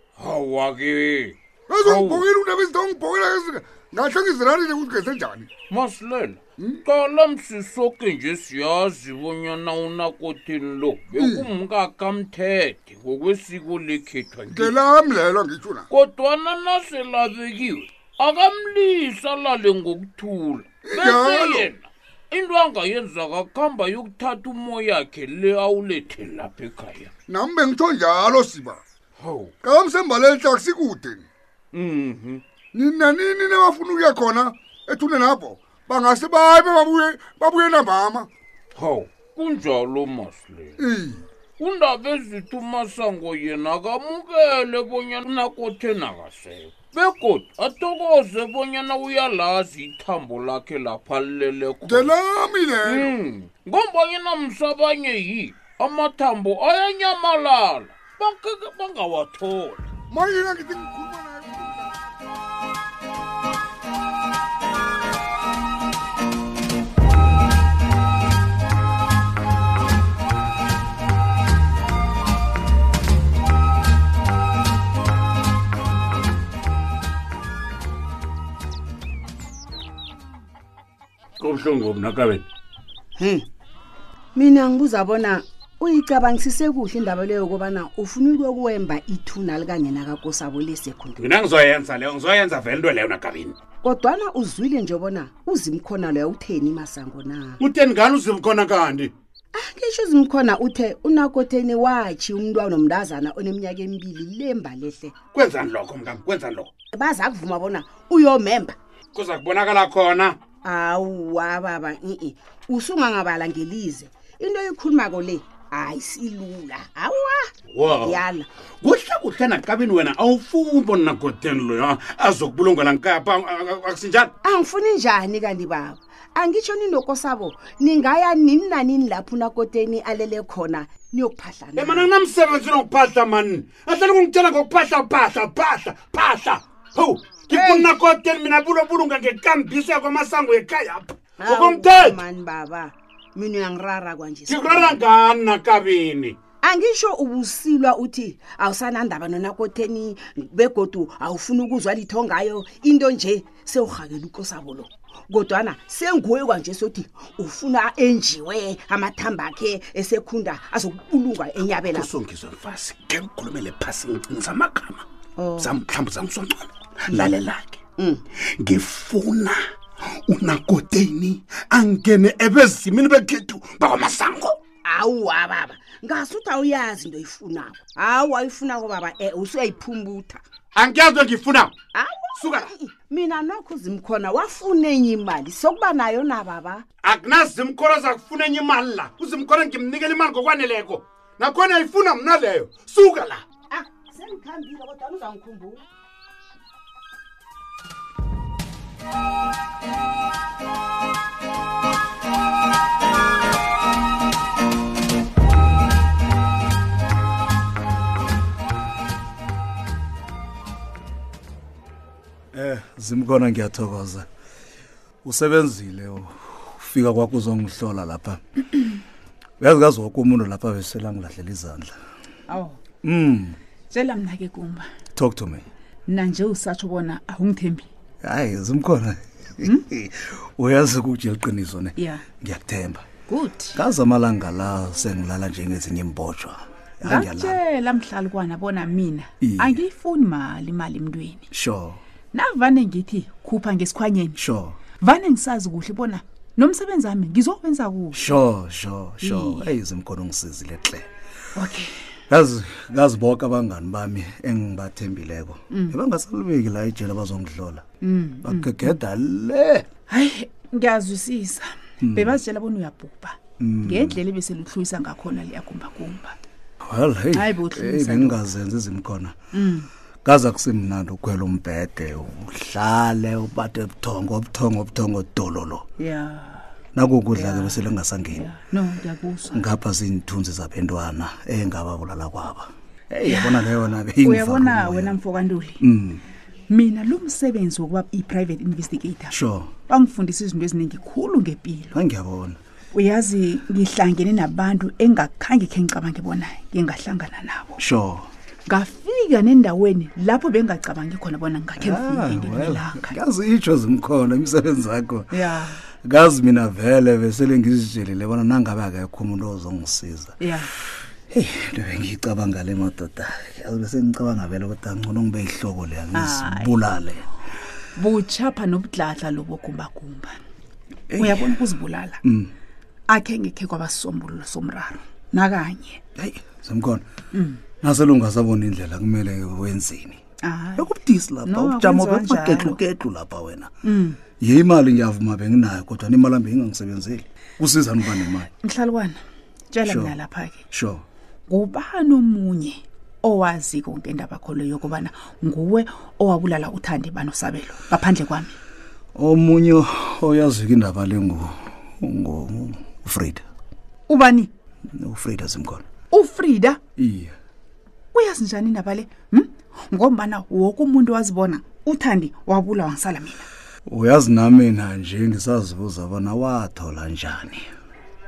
Hawake. ezongibhokile umuntu abezitongibhokela ngahle ngizilalile ukuthi ngesenjani masilela qala msisoke nje siyazi bonyana unakotini lo bekumkakamthethe ngokwesiko lekhethwa nje ngelami lelo ngitsho na kodwana naselabekiwe akamlisi alale ngokuthula Njalo. bese yena into angayenza kakuhamba yokuthatha umoyakhe le awulethe lapha ekhaya nami bengitsho njalo siba hawu kamsembaleni hla kusikude mhm ninanini nabafuna ukuya khona ethune napho bangase baye babuye babuye nambama hawu kunjalo masilela i undaba ezithi umasango yena kamukele bonyana unakotheni akasekho begodwa athokoze bonyana uyalazi ithambo lakhe lapha lilelekho ngelami lelo Mm, ngombanyana msabanye yi amathambo ayanyamalala bangeke bangawathola manje nangithi ngikhuluma naye kobuhlungu mnakabeni he mina ngibuza bona uyicabangisise kuhle indaba leyo kobana ufuna ukuyokuwemba ithuna likangena kakosabo lesekhundu mina ngizoyenza leyo ngizoyenza vele into leyo nakabeni kodwana uzwile nje bona uzimkhona loya utheni masango na utheni ngani uzimkhona kanti ngisho uzimkhona uthe unakotheni wachi umntwana omntazana oneminyaka emibili lemba lehle kwenzani lokho mngam kwenzani lokho baza kuvuma bona uyomemba kuza kubonakala khona awuwa baba i-i usungangabala ngelize into eyikhulumako le hayi silula Wow. awa yala kuhle kuhle nakabeni wena awufuni bona nakoteni loyo azokubulungana nkapha akusinjani angifuni njani kanti baba angitsho ninoko sabo ningaya nini nanini lapho unakoteni alele khona ye niyokuphahlana mana nginamsebenzi nokuphahla mani ahlale kungitshela ngokuphahla phahla phahla phahla ho ngikunakoteni mina bulobulunga ngekambiso yakwamasango yekhayapha ngokomthetho mani baba mina uyangirara kwanje ngikurara ngani nakabeni angisho ubusilwa uthi awusanandaba nonakotheni begodu awufuni ukuzwa litho ngayo into nje sewurhakela ukosabo lo kodwana senguwe kwanje sothi ufuna enjiwe amathamba akhe esekhunda azokubulungwa enyabela usongizwe mfazi ke ngikhulumele phasi ngicinisa amagama mhlawumbi zamsongcono lalelake ngifuna unakoteni angene ebezimini bekhethu bakwamasango awuwa baba ngasuthi awuyazi into oyifunako hawu ayifunako baba e usuyayiphumbuta angiyazi engifuna suka la mina nokho zimkhona wafuna enye imali sokuba nayo na baba akunazimkhona zakufuna enye imali la uzimkhona ngimnikela imali ngokwaneleko nakhona ayifuna mna leyo suka la sengikhambile kodwana uzangikhumbula Eh zimkona ngiyathokoza. Usebenzile u- ufika kwakho uzongihlola lapha. Uyazi kazi wonke umuntu lapha besela ngilahlela izandla. awu Mm, tshela mna-ke kumba talk to me. mna nje usatsho bona awungithembi Hmm? Hayi zimkona. Uyazi ukuthi iqiniso ne. ya Ngiyakuthemba. good Kaza amalanga la sengilala njengezinye imbotshwa. Hayi, ngiyalala. ngakutshela mhlalukwana bona mina Iye. angiyifuni mali mali emntweni Sure. navane ngithi khupha ngesikhwanyeni sure vane ngisazi kuhle bona nomsebenzi wami ngizowenza kuhle Sure, sure, sure. Iye. Hey zimkona ungisizile hle. okay Yazi yazi bonke abangani bami engibathembileko. Mm. Ebangasalubeki la ejele bazongidlola. Mm, mm, Bagegeda le. hayi ngiyazwisisa Mm. bebazitshela bona uyabhubha Mm. ngendlela ebeseluhluyisa ngakhona leyagumbagumba Well, hey. Hayi bo, hey, hlumisa bengingazenzi izimkhona. mm. Kaza kusimnandi ukhwela umbhede, uhlale, ubade ubuthongo, ubuthongo, ubuthongo dololo. ya Nakukudla ke bese lengasangeni. no ngiyakuzwa Ngapha zintunzi zabantwana engababulala kwaba. Hey, Yeah. yabona leyo na uyabona wena mfokantuli Mm, mina lo msebenzi wokuba i-private investigator sure. wangifundisa izinto eziningi khulu ngempilo Ngiyabona. uyazi ngihlangene nabantu engakhange khe ngicabange bona ngingahlangana nabo Sure. ngafika nendaweni lapho bengingacabangi khona bona ngakhe Ah, ngifike ngelinye well, ilanga. Ngazi itsho zimkhona imisebenzi yakho. ya kazi mina vele besele ngizitshelile bona nangabe akekho umuntu ozongisiza ya into bengiyicabanga le madoda yazi besengicabanga vele ukuthi angcono ngibe yihloko leya Hayi. ngizibulale butshapha nobudladla lobogumbagumba Eyi. uyabona ukuzibulala Mm, akhe ngekhe kwabasombululo somraro nakanye zimkhona Mm. naselungasabona indlela kumele wenzeni ekubudisi lapha ubujamo bebugedlugedlu lapha wena Mm. ye imali ngiyavuma benginayo kodwa imali ambe ingangisebenzeli kusizani uba nemali mhlalukwana tshela Sure. mina lapha-ke sure ngubani omunye owaziko ngendaba kholo yokubana nguwe owabulala uthande banosabelo ngaphandle kwami omunye oyazika indaba le ngu- ngu- ufrida ubani ufrida zimkhona ufrida iye uyazi njani indaba le hm? ngombana woke umuntu wazibona uthandi wabulawa ngisala mina uyazi nami na nje ngisazibuza bona wathola njani